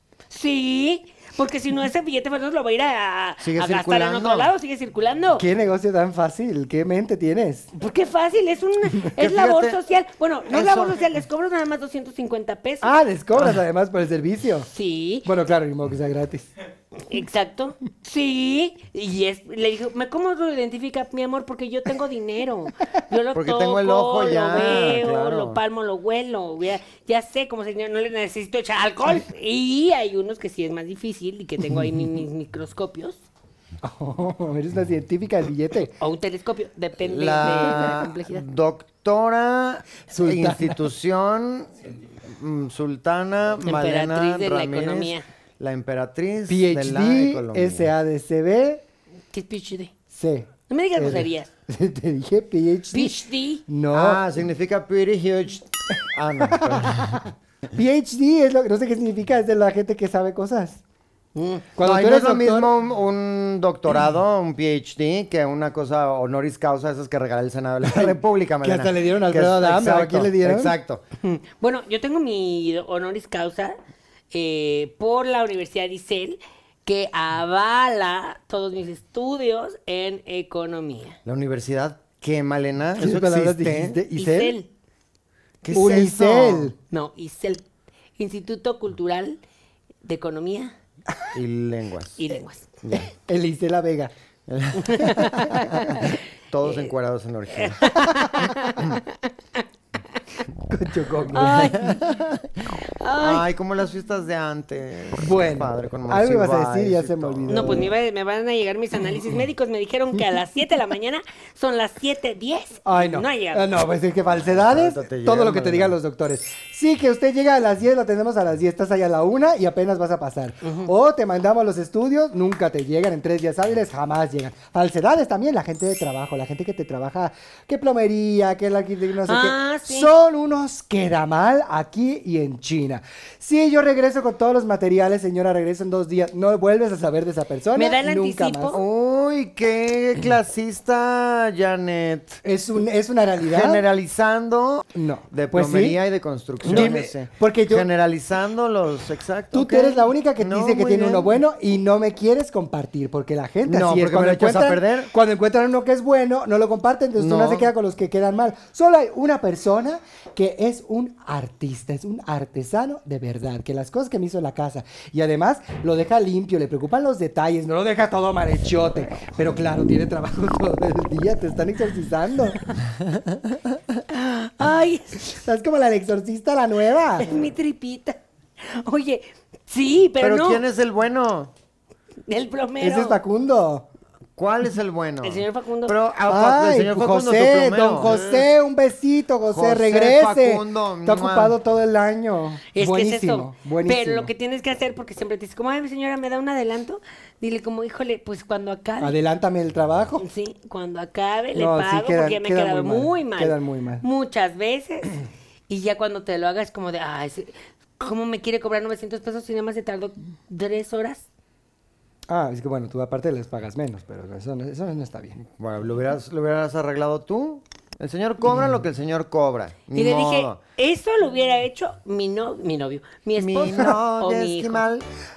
Sí, porque si no, ese billete falso lo va a ir a, a Sigue gastar en circulando. otro lado, sigue circulando. ¿Qué negocio tan fácil? ¿Qué mente tienes? Pues qué fácil, es una, Que es labor fíjate, social. Bueno, no es labor eso- social, les cobro nada más 250 pesos. Ah, les cobras además por el servicio. Sí, Bueno, claro, ni modo que sea gratis. exacto. Sí, y es, le dijo, ¿me cómo lo identifica mi amor? Porque yo tengo dinero. Yo lo Porque toco, tengo el ojo ya, lo veo, claro. lo palmo, lo huelo. Ya, ya sé cómo se no le necesito echar alcohol. Y hay unos que sí es más difícil y que tengo ahí mi- mis, microscopios Oh, eres una científica del billete. o un telescopio, depende de la La complejidad. doctora Sultana. institución mm, sultana Malena Emperatriz de la Ramírez, economía. la emperatriz de la PhD, economía. SADCB, ¿Qué es PhD? C. No me digas R. groserías. Te dije PhD. PhD. No. Ah, significa pretty huge. Ah, no. perdón. PhD es lo que no sé qué significa, es de la gente que sabe cosas. Cuando No, y tú no eres es lo doctor- mismo un, un doctorado, un PhD, que una cosa honoris causa, esas que regala el Senado de la República, Que Malena. hasta le dieron a Que Alfredo es- Adame, ¿o a quién le dieron? Exacto. Bueno, yo tengo mi honoris causa eh, por la Universidad de ISEL que avala todos mis estudios en economía. La universidad, ¿qué, Malena? ¿Qué ¿Eso palabras existe? dijiste? ¿Isel? ¿Qué es Unicel. eso? No, ISEL, Instituto Cultural de Economía Y lenguas. y Lenguas. El Isel La Vega. eh, Todos encuadrados en la orgía. Con chocongo. Ay, ay. Ay, como las fiestas de antes. Bueno, padre, con algo ibas a Monsiváis decir y ya y se me todo. olvidó. No, pues me, iba- me van a llegar mis análisis médicos. Me dijeron que a las 7 de la mañana son las 7.10. Ay, no. No ha llegado. Ah, No, pues es que falsedades, Ahorita te todo llegan, lo que te ¿verdad? digan los doctores. Sí, que usted llega a las 10, lo tenemos a las 10, estás ahí a la 1 y apenas vas a pasar. O te mandamos los estudios, nunca te llegan, en tres días hábiles jamás llegan. Falsedades también, la gente de trabajo, la gente que te trabaja, que plomería, que la arquitectura, no sé Ah, qué. sí. Son unos queda mal aquí y en China. Sí, yo regreso con todos los materiales, señora, regreso en dos días. No vuelves a saber de esa persona. ¿Me da el nunca anticipo? más. Uy, qué clasista, Janet. Es, un, es una realidad. Generalizando No. de Pues sí. plomería y de construcción. Dime, ese. porque yo- Generalizando los exactos. Tú ok. que eres la única que No, dice que muy tiene bien. uno bueno y no me quieres compartir, porque la gente No, así es. porque me lo echas a perder. cuando encuentran uno que es bueno, no lo comparten, entonces uno No. se queda con los que quedan mal. Solo hay una persona que es un artista, es un artesano de verdad, que las cosas que me hizo en la casa y además lo deja limpio, le preocupan los detalles, no lo deja todo marechote. Pero claro, tiene trabajo todo el día, te están exorcizando. Ay, ¿Sabes como la del exorcista, la nueva? es mi tripita. Oye, sí, pero, Pero no. ¿quién es el bueno? El plomero. Ese es Facundo. ¿Cuál es el bueno? El señor Facundo. Pero, ah, Ay, el señor Facundo, tu José, plomero. don José, un besito, José, José regrese. Facundo, Está mua. ocupado todo el año. Es que es buenísimo, eso. buenísimo. Pero lo que tienes que hacer, porque siempre te dice, como, ay, señora, ¿me da un adelanto? Dile como, híjole, pues cuando acabe. Adelántame el trabajo. Sí, cuando acabe le No, sí, pago quedan- porque ya me he quedan quedado muy mal, muy mal. quedan muy mal. Muchas veces. Y ya cuando te lo hagas como de, ay, sí, ¿cómo me quiere cobrar 900 pesos si nada más se tardó tres horas? Ah, es que bueno, tú aparte les pagas menos, pero eso no, eso no está bien. Bueno, lo hubieras, lo hubieras arreglado tú. El señor cobra lo que el señor cobra. Ni y le dije, modo. eso lo hubiera hecho mi, no, mi novio, mi Mi esposo o novia mi hijo. esquimal.